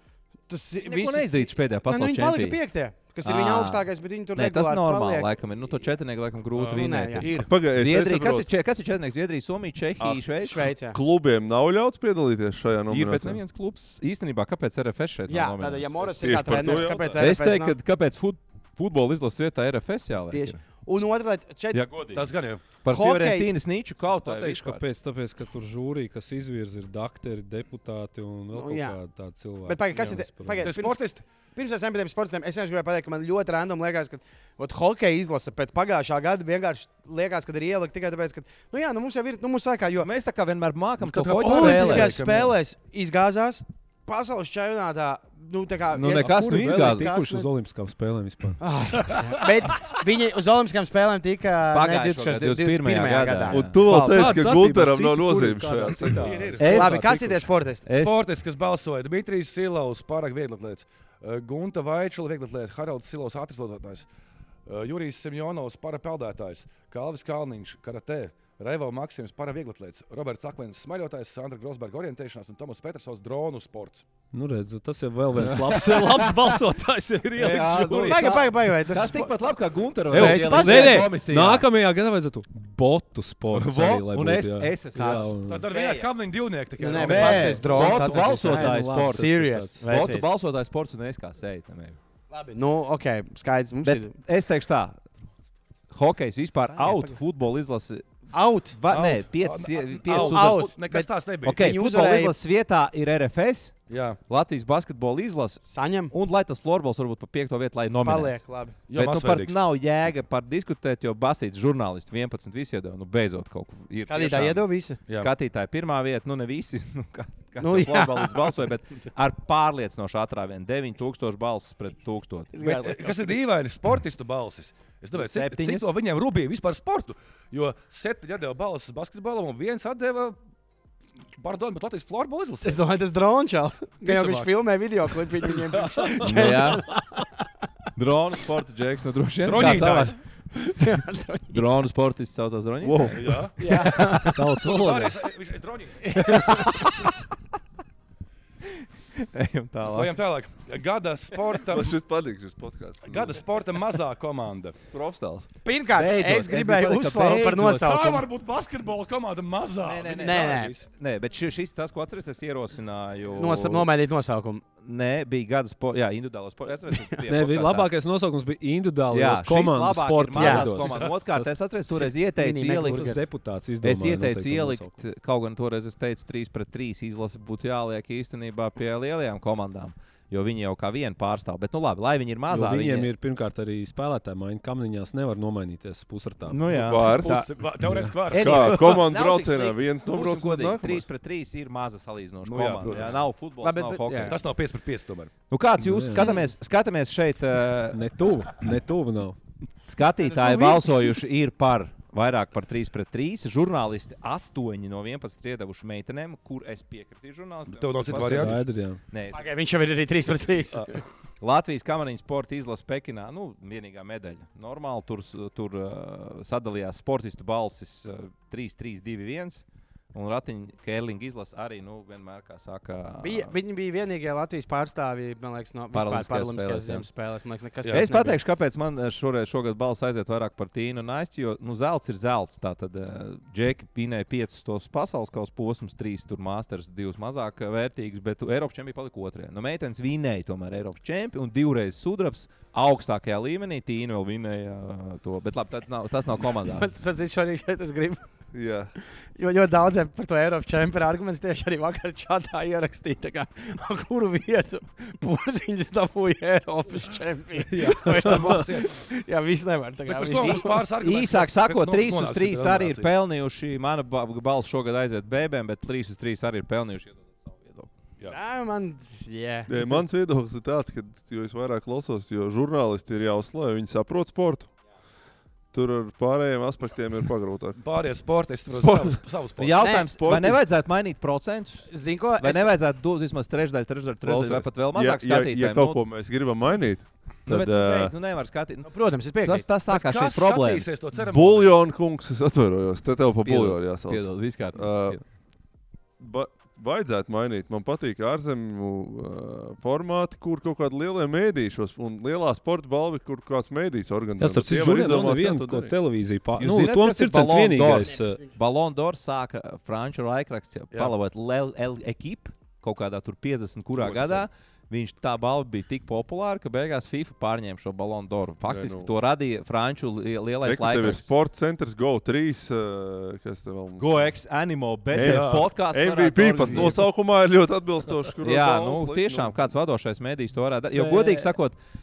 tas ir Viņš neizdarīja pēdējā Nē, nu, pasaules viņi palika čempionātā. piektie, kas ir viņa Ā. augstākais, bet viņi tur Nē, tas regulāri normāli. paliek. Laikam, ir. nu, to četrnieku laikam grūti Ah, uh, nu, nē, vinēt. jā. jā. Ir. Pagaidiet, Zviedrija, kas ir, čet, kas ir četrnieks? Zviedrija, Somija, Ah, Čehija, Šveice. Šveicē. Klubiem nav ļauts piedalīties šajā Ir, bet nominācijā. neviens klubs īstenībā, kāpēc RFS šeit? nav Jā, nominēts? tāda, ja Moras ir Tieši par kā to treneris, jautāju. kāpēc Es RFS teiktu, nav? ka kāpēc fut, futbola izlases vietā RFS jāliek? Tieši. ir? Un otrā lieta, šeit Ja godīgi. Tas gan jau. Par Hokej- Fiorentīnas niču kaut kā Pateikšu, kāpēc. Tāpēc, ka tur žūrija, kas izvirza, ir doktori, deputāti un vēl Nu, kaut jā. kādi tādi cilvēki. Bet pagaid, kas ir Jaunas te- par- pagaid. Tie pirms- sportisti. Pirms mēs bijām pie tiem sportiem, es vienkārši gribēju pateikt, ka man ļoti random liekas, ka ot, hokeja izlase pēc pagājušā gada vienkārši liekas, ka ir ielikt tikai tāpēc, ka, nu jā, nu mums jau ir, nu mums vajag, jo Mēs tā kā vienmēr mākam, ka Kaut kā Olimpiskajās Spēlē, spēlēs izgāzās pasaules čempionātā. Nu, tā kā Nu, es- nekas, Kuri nu, vēl izgāzi. ir tikuši uz Olimpiskām spēlēm vispār? Bet viņi uz Olimpiskajām spēlēm tika ne, Pagājušo 24 gadu, 21. 21. gadā. Un tu vēl teici, Kā, kāds ka attiecības Gunteram nav citi, nozīmes kuri kādā šajā citā? sakarā. Ir, ir. Es- Labi, kas ir tie sportisti? Es- Sportisti, kas balsoja, Dmitrijs Silovs, pārāk vieglatlēts, uh, Gunta Vaičula, vieglatlēts, Haralds Silovs, atrisotājs, uh, Jurijs Simjonovs, parapeldētājs, Kalvis Kalniņš, karatē. Raivo Maksims, paravieglatlēts, Roberts Akmens, smaļotājs, Sandra Grosberga orientēšanās un Tomas Petersons, dronu sports. Nu, redz, tas jau vēl viens labs, labs balsotājs ir Jā, ielikt. nu, žūrijā. Pagaid, pagaid, pagaid. Tas tikpat labi kā Gunteram. Evo, Es nē, nē, komisijā. Nākamajā gadā vajadzētu botu sportu. Vo, un es- es esmu tāds. Nu, Tas ar vienu kameļu divnieku tikai Nu, nē, runā. bet pasties drones botu atceries. balsotāju Nē, nu, labi. sports. Serious. Botu balsotāju sports un es kā sēju. Labi, nu, ok, skaidrs. Mums Bet ir es teikšu tā. Hokejs vispār Pagaid, out pagaid. futbola izlase. out. Va, Out. nē, piecas, Out. piecas Out. uzvaras. Out. Nekas tāds nebija. Okay, Viņi futbola uzvarēja- izlases vietā ir RFS, Jā, Latvijas basketbola izlase. Saņem. Un lai tas floorbols varbūt pa piekto vietu, lai nominētu. Paliek, labi. jau Bet nu, par mazsvarīgs. nav jēga par diskutēt, jo basīts žurnālisti 11 visi iedod. Nu, beidzot kaut ko. ir Skatītāji tiešām- iedod visi. Jā. Skatītāji pirmā vieta, nu ne visi, nu, kā, kā Nu, nu, jā. futbolists balsoja, bet ar pārliecinošu atrāvienu 9000 balsis pret 1000. Es Bet, gribēju- kas ir dīvaini, sportistu balsis. Es domāju, cik, Septiņas. cik to viņiem rūpīgi vispār sportu. Jo septiņi atdeva balsis basketbolam, un viens atdeva Bardonu, bet Latvijas florbola Es izlases. domāju, tas drončāls. Kā jau Visabāk. viņš filmē video klipu viņiem. priekšā. Nu, jā. Drona sporta džeks, nu droši vien. kā Droņītājs. savās- Drona sportists saucās Droņi. Wow. Jā, Daudz Sorry, valodas. es- viņš ir droņš. Ejam tālāk. Vajam tālāk. Gada sporta, Man šis patīk, šis podkāsts. gada sporta mazā komanda. profesionāls. Pirmkārt, Beidzot, es es gribēju, gribēju ka uzslavēt par beidzot. Tā nosaukumu. var būt basketbola komanda mazā. nē, nē. nē, bet šis, šis tas, ko atceros, es ierosināju. Nosa- Nomainīt nosaukumu. Nē, bija gada sports, jā, individuālo sports. Es atceros, tas bija Nē, bija podkastā. labākais nosaukums bija individuālajās šis komandas labāk ir sporta mazās veidos. komandas. Otkārt, es atceros, toreiz mini ieteicu Tas ielikt. deputāts Es izdomāja. ieteicu noteikti ielikt, nosaukumu. kaut gan toreiz es teicu, 3 pret 3 izlase būtu jāliek īstenībā pie lielajām komandām, jo viņi jau kā viena pārstāv. Bet, nu labi, lai viņi ir Jo mazā, Viņiem viņi ir pirmkārt arī spēlētāji, maini kamniņās nevar nomainīties pusratā. Nu, jā. Var. Teorētiski var. Anyway, Kā komanda nav tik braucienā slikti. viens nobrauc Būsim un godīgi, nākamais. 3 pret 3 ir maza salīdzinoša Nu jā, komanda. Jā, protams. nav futbola, Labi, nav bet- jā. hokeja. Tas nav 5 pret 5 tomēr. Nu, kāds jūs Nu jā. skatāmies, skatāmies šeit? Uh, Ne tuvu, ne tuvu nav. Skatītāji balsojuši ir par vairāk par 3 pret 3. Žurnālisti 8 no 11 ir iedevuši meitenēm, kur es piekritīšu žurnālistiem. Tev nav citu Pasaka- variantu? Skaidri, jā. Nē, es- Pagaid, viņš jau ir arī 3 pret 3. Latvijas kamariņu sporta izlase Pekinā, nu, vienīgā medaļa. Normāli tur, s- tur uh, sadalījās sportistu balsis uh, 3, 3, 2, 1. Un ratiņa Kērlinga izlase arī, nu, vienmēr, kā saka, Bija, viņi bija vienīgie Latvijas pārstāvji, man liekas, no vispār Paralimpiskajās Paralimpiskajās spēlēs, jā. ziemas spēlēs. Man liekas, Es nekas cits nebija. pateikšu, kāpēc man eh, šoreiz, šogad balss aiziet vairāk par tīnu un aizķi, jo nu, zelts ir zelts. Tātad eh, Džeki pinēja piecus tos pasaules kausa posmus, trīs tur mākslinieks, divus mazāk eh, vērtīgus, bet tu Eiropas čempioni palika otrajā. Nu, meitenes vinēja tomēr Eiropas čempioni un divreiz sudrabs augstākajā līmenī. Tīna vēl vinēja eh, to, bet labi, tad nav, tas nav komandā. Man tas ir svarīgi, šeit es gribu. Jā. Jo ļoti daudziem par to Eiropas čempionu arguments tieši arī vakar čatā ierakstīja, tā kā, ar kuru vietu pūziņas dabūja Eiropas čempionu. jā, jā viss nevar. tā Bet kā par viss- to mums pāris argumentus. Īsāk sakot, Nu, 3 uz nonāksim 3 pie arī ir nominācijas. pelnījuši. Mana ba- balss šogad aiziet bēbēm, bet 3 uz 3 arī ir pelnījuši. iedot savu viedokli. Nā, man, jā. Jā, mans viedoklis ir tāds, ka jo es vairāk klausos, jo žurnālisti ir jāuzslavē, viņi saprot sportu. Tur ar pārējiem aspektiem ir pagrūtāk. Pārējie sportisti var savus savus sportus. Jautājums, vai sportisti- nevajadzētu mainīt procentus? Zinu, ko? Vai es- nevajadzētu dot vismaz trešdaļu, trešdaļu, trešdaļu vai pat vēl mazāk ja, skatīt? ja, ja kaut ko mēs gribam mainīt, nu, tad bet, uh, beidz, nu, nevar skatīt. Nu, Protams, es piekrītu. tas tas sākās šīs problēmas. skatīsies to ceremoniju? buļļonu kungs, es atveros, te tev pa Piedod, buļļonu jāsaka. Piedod, viss kārtībā. Uh, Ba Vajadzētu mainīt. Man patīk ārzemju uh, formāti, kur kaut kāda liela mēdīšos un lielā sporta balva, kur kāds mēdījis organizē. Tas ar Tie citu var žurnālu izdomāt, kā nav neviena, to ko darīt. televīzija pār... Jūs Nu, zināt, Toms kas ir eh, Circens Ballon d'Or? vienīgais. uh, Balonu dārza sāka uh, franču laikraksts, palabot LL ekipu kaut kādā tur 50. kurā Otrs, gadā. Viņš tā balva bija tik populāra, ka beigās FIFA pārņēma šo balonu dārbu. Faktiski Nē, nu. to radīja franču li lielais Reku, tev ir laikmets. sports centrs, Go 3. Uh, kas tev vēl? GoX Animal BC Jā. podkāsts. MVP pat nosaukumā ir ļoti atbilstošs. kur Jā, uz balvas nu, likt, tiešām kāds vadošais mēdījis to varētu darīt. Jo, godīgi sakot,